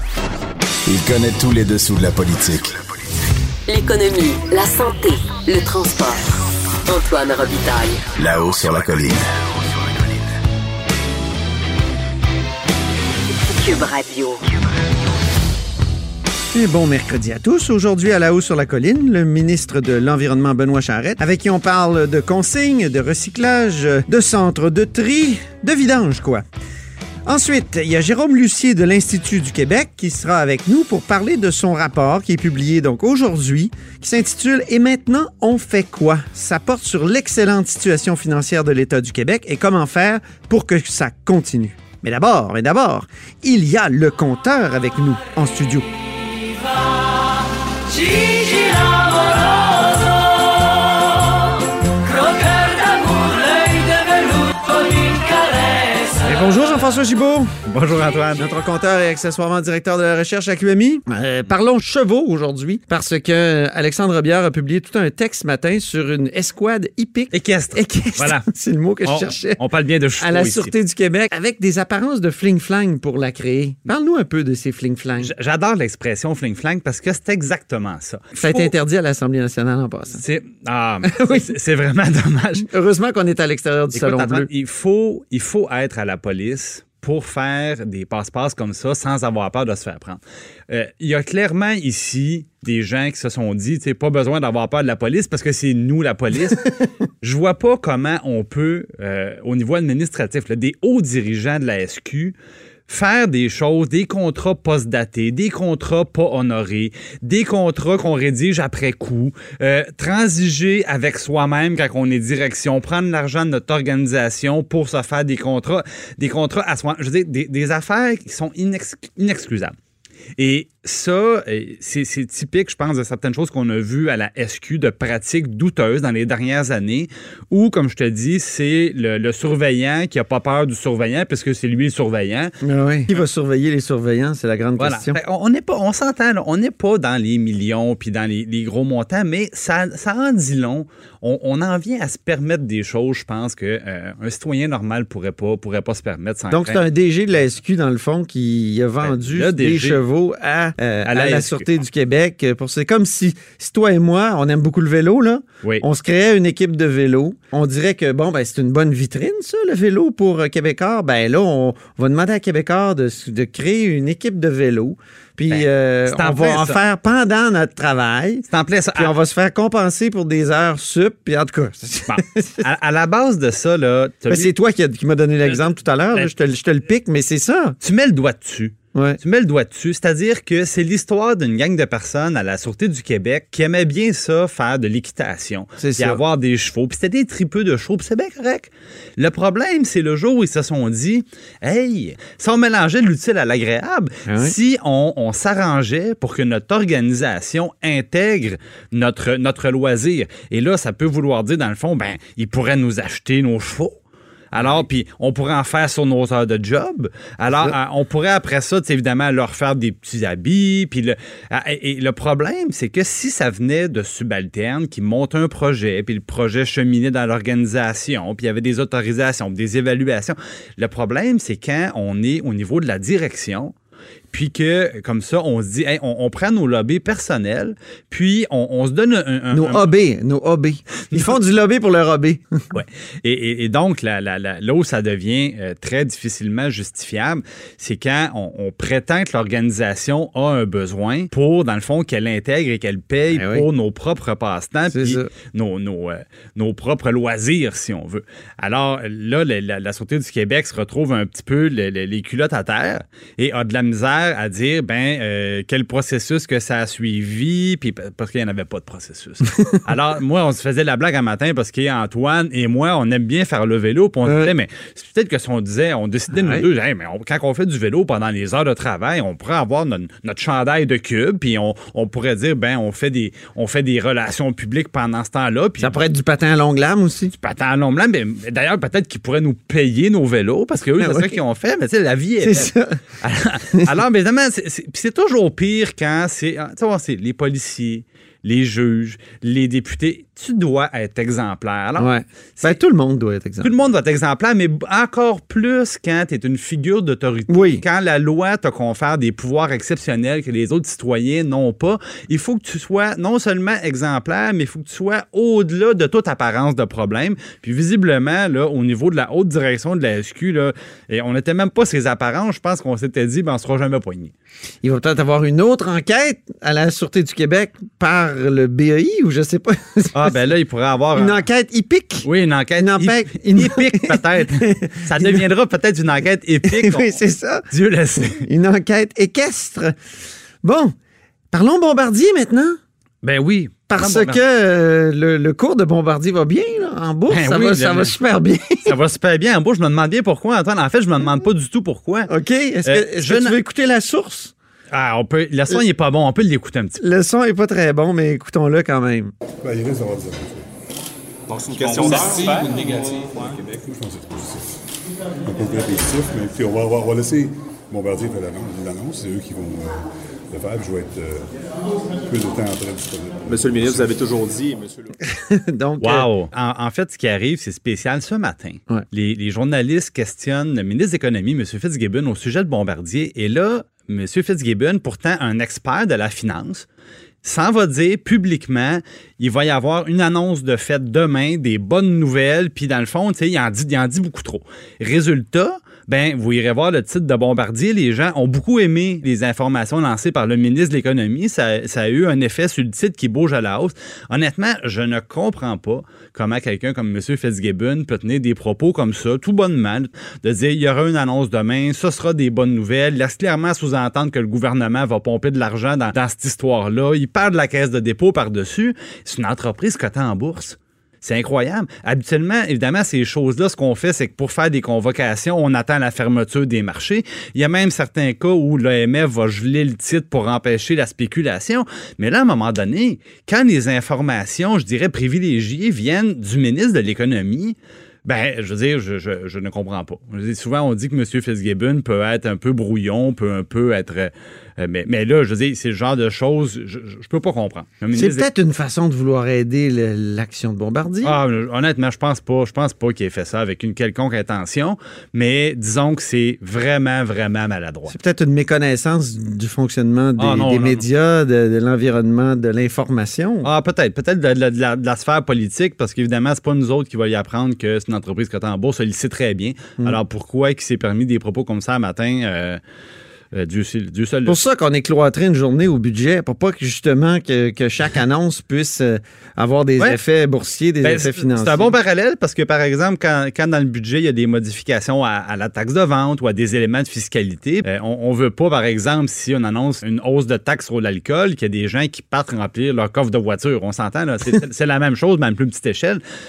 Il connaît tous les dessous de la politique. L'économie, la santé, le transport. Antoine Robitaille. Là-haut sur la colline. Cube Radio. Et bon mercredi à tous. Aujourd'hui, à la haut sur la colline, le ministre de l'Environnement, Benoît Charette, avec qui on parle de consignes, de recyclage, de centres de tri, de vidange, quoi. Ensuite, il y a Jérôme Lucier de l'Institut du Québec qui sera avec nous pour parler de son rapport qui est publié donc aujourd'hui, qui s'intitule Et maintenant, on fait quoi? Ça porte sur l'excellente situation financière de l'État du Québec et comment faire pour que ça continue. Mais d'abord, mais d'abord, il y a le compteur avec nous en studio. Bonjour Jean-François Gibault. Bonjour Antoine. Notre compteur et accessoirement directeur de la recherche à QMI. Euh, parlons chevaux aujourd'hui parce que Alexandre Biard a publié tout un texte ce matin sur une escouade hippique. Équestre. Équestre. Voilà. C'est le mot que je On, cherchais. on parle bien de chevaux à la ici. Sûreté du Québec avec des apparences de fling-flang pour la créer. Parle-nous un peu de ces fling-flang. J'adore l'expression fling-flang parce que c'est exactement ça. Ça a été interdit à l'Assemblée nationale en passant. C'est ah, Oui. vraiment dommage. Heureusement qu'on est à l'extérieur du Écoute, Salon Bleu. il faut, il faut être à la police pour faire des passe-passe comme ça sans avoir peur de se faire prendre. Euh, il y a clairement ici des gens qui se sont dit, tu sais, pas besoin d'avoir peur de la police parce que c'est nous la police. Je vois pas comment on peut, euh, au niveau administratif, là, des hauts dirigeants de la SQ, faire des choses, des contrats post-datés, des contrats pas honorés, des contrats qu'on rédige après coup, euh, transiger avec soi-même quand on est direction, prendre l'argent de notre organisation pour se faire des contrats, des contrats à soi. Je veux dire, des, affaires qui sont inex- inexcusables. Et ça, c'est c'est typique, je pense, de certaines choses qu'on a vues à la SQ, de pratiques douteuses dans les dernières années, où, comme je te dis, c'est le, le surveillant qui a pas peur du surveillant, puisque c'est lui le surveillant. Oui. Qui va surveiller les surveillants? C'est la grande Voilà. question. Fait, on n'est pas, on s'entend, là, on n'est pas dans les millions puis dans les, les gros montants, mais ça, ça en dit long. On, on en vient à se permettre des choses, je pense que euh, un citoyen normal pourrait pas, pourrait pas se permettre. Sans Donc, c'est un DG de la SQ, dans le fond, qui a vendu Ben, le des DG. Chevaux à, euh, à la. Sûreté du Québec. Pour C'est comme si, si toi et moi, on aime beaucoup le vélo, là. Oui. On se créait une équipe de vélo. On dirait que, bon, ben, c'est une bonne vitrine, ça, le vélo pour euh, Québécois. Ben là, on va demander à Québécois de, créer une équipe de vélo. Puis, Ben, euh, en on va en ça. faire pendant notre travail. C'est en plein ça. Puis, on va se faire compenser pour des heures sup. Puis, en tout cas, Bon. à, à la base de ça, là, Ben, c'est toi qui, a- qui m'as donné l'exemple tout à l'heure. Ben- te, je te le pique, mais c'est ça. tu mets le doigt dessus. Ouais. Tu mets le doigt dessus, c'est-à-dire que c'est l'histoire d'une gang de personnes à la Sûreté du Québec qui aimaient bien ça, faire de l'équitation, C'est ça. avoir des chevaux, puis c'était des tripeux de chevaux, puis c'est bien correct. Le problème, c'est le jour où ils se sont dit, hey, si on mélangeait l'utile à l'agréable, Ah oui. si on, on s'arrangeait pour que notre organisation intègre notre, notre loisir, et là, ça peut vouloir dire, dans le fond, ben, ils pourraient nous acheter nos chevaux. Alors, puis on pourrait en faire sur nos heures de job. Alors, euh, on pourrait après ça, évidemment, leur faire des petits habits. Puis le, et, et le problème, c'est que si ça venait de subalternes qui montent un projet, puis le projet cheminait dans l'organisation, puis il y avait des autorisations, des évaluations. Le problème, c'est quand on est au niveau de la direction, puis que, comme ça, on se dit, hey, on, on prend nos lobbies personnels, puis on, on se donne un... un- Nos un- OB, nos OB. Ils font du lobby pour leur OB. Ouais. Et, et- et donc, la, la, la- là où ça devient euh, très difficilement justifiable, c'est quand on, on prétend que l'organisation a un besoin pour, dans le fond, qu'elle intègre et qu'elle paye Ben oui. pour nos propres passe-temps, puis nos, nos, euh, nos propres loisirs, si on veut. Alors là, la, la, Sûreté du Québec se retrouve un petit peu le- le- les culottes à terre et a de la misère à dire, ben, euh, quel processus que ça a suivi, puis parce qu'il n'y en avait pas de processus. Alors, moi, on se faisait la blague un matin parce qu'Antoine et moi, on aime bien faire le vélo, puis on se Ouais. disait, mais c'est peut-être que si on disait, on décidait nous deux, Hey, mais on- quand on fait du vélo pendant les heures de travail, on pourrait avoir notre, notre chandail de cube, puis on, on pourrait dire, ben, on fait des, on fait des relations publiques pendant ce temps-là, Ça pourrait être du patin à longue lame aussi. patin à long blanc, mais d'ailleurs, peut-être qu'ils pourraient nous payer nos vélos parce que eux, Ah c'est oui. ça qu'ils ont fait, mais tu sais, la vie est. C'est ça. Alors, c'est- toujours pire quand ah, c'est les policiers, les juges, les députés. Tu dois être exemplaire. Alors, ouais. Ben, tout le monde doit être exemplaire. Tout le monde doit être exemplaire, mais encore plus quand tu es une figure d'autorité. Oui. Quand la loi te confère des pouvoirs exceptionnels que les autres citoyens n'ont pas, il faut que tu sois non seulement exemplaire, mais il faut que tu sois au-delà de toute apparence de problème. Puis visiblement, là, au niveau de la haute direction de la SQ, là, et on n'était même pas ces apparences. Je pense qu'on s'était dit, ben, on ne sera jamais poigné. Il va peut-être avoir une autre enquête à la Sûreté du Québec par le BEI ou je sais pas. Ah, ben là, il pourrait avoir. Une enquête hippique. Oui, une enquête une... épique, peut-être. ça deviendra peut-être une enquête épique. oui, c'est ça. Dieu le sait. Une enquête équestre. Bon, parlons Bombardier maintenant. Ben oui. Parce que euh, le, cours de Bombardier va bien là, en bourse. Ben ça, va, ça va, super bien. ça va super bien en bourse. Je me demande bien pourquoi, Antoine. En fait, je me demande pas du tout pourquoi. OK. Est-ce que, euh, tu veux écouter la source? Ah, on peut. Le son, il n'est pas bon. On peut l'écouter un petit peu. Le son n'est pas très bon, mais écoutons-le quand même. Ben, il risque d'avoir des Donc, c'est une question positive ou négative pour le Québec? Je pense que c'est positif. Un peu positif, mais puis on va, on va laisser Bombardier faire l'annonce. C'est eux qui vont. Euh, je vais être euh, plus de temps après disponible. Monsieur le ministre, vous avez toujours dit, monsieur le... Donc, wow. Euh, en, fait, ce qui arrive, c'est spécial. Ce matin, les, journalistes questionnent le ministre de l'Économie, M. Fitzgibbon, au sujet de Bombardier. Et là, M. Fitzgibbon, pourtant un expert de la finance, s'en va dire publiquement, il va y avoir une annonce de fête demain, des bonnes nouvelles, puis dans le fond, il en, dit, il en dit beaucoup trop. Résultat, ben, vous irez voir le titre de Bombardier. Les gens ont beaucoup aimé les informations lancées par le ministre de l'Économie. Ça, a eu un effet sur le titre qui bouge à la hausse. Honnêtement, je ne comprends pas comment quelqu'un comme M. Fitzgibbon peut tenir des propos comme ça, tout bonnement, de dire il y aura une annonce demain, ce sera des bonnes nouvelles. Laisse clairement sous-entendre que le gouvernement va pomper de l'argent dans, dans cette histoire-là. Il parle de la caisse de dépôt par-dessus. C'est une entreprise cotée en bourse. C'est incroyable. Habituellement, évidemment, ces choses-là, ce qu'on fait, c'est que pour faire des convocations, on attend la fermeture des marchés. Il y a même certains cas où l'OMF va geler le titre pour empêcher la spéculation. Mais là, à un moment donné, quand les informations, je dirais, privilégiées viennent du ministre de l'Économie, ben, je veux dire, je, je, ne comprends pas. souvent, on dit que M. Fitzgibbon peut être un peu brouillon, peut un peu être euh, mais, mais, là, je veux dire, c'est le genre de choses, je ne peux pas comprendre. C'est peut-être une façon de vouloir aider l'action de Bombardier. Ah, honnêtement, je pense pas. Je pense pas qu'il ait fait ça avec une quelconque intention, mais disons que c'est vraiment, vraiment maladroit. C'est peut-être une méconnaissance du fonctionnement des, ah, médias, de, l'environnement, de l'information. Ah, peut-être. Peut-être de, la sphère politique, parce qu'évidemment, c'est pas nous autres qui va y apprendre que c'est une entreprise cotée en bourse. Il le sait très bien. Mm. Alors pourquoi il s'est permis des propos comme ça un matin? Euh, euh, Dieu, C'est pour ça qu'on est cloîtré une journée au budget, pour pas que justement que, chaque annonce puisse euh, avoir des effets boursiers, des ben, effets financiers. C'est un bon parallèle parce que, par exemple, quand, dans le budget, il y a des modifications à, la taxe de vente ou à des éléments de fiscalité, euh, on, ne veut pas, par exemple, si on annonce une hausse de taxe sur l'alcool, qu'il y a des gens qui partent remplir leur coffre de voiture. On s'entend, là. C'est la même chose, mais à une plus petite échelle.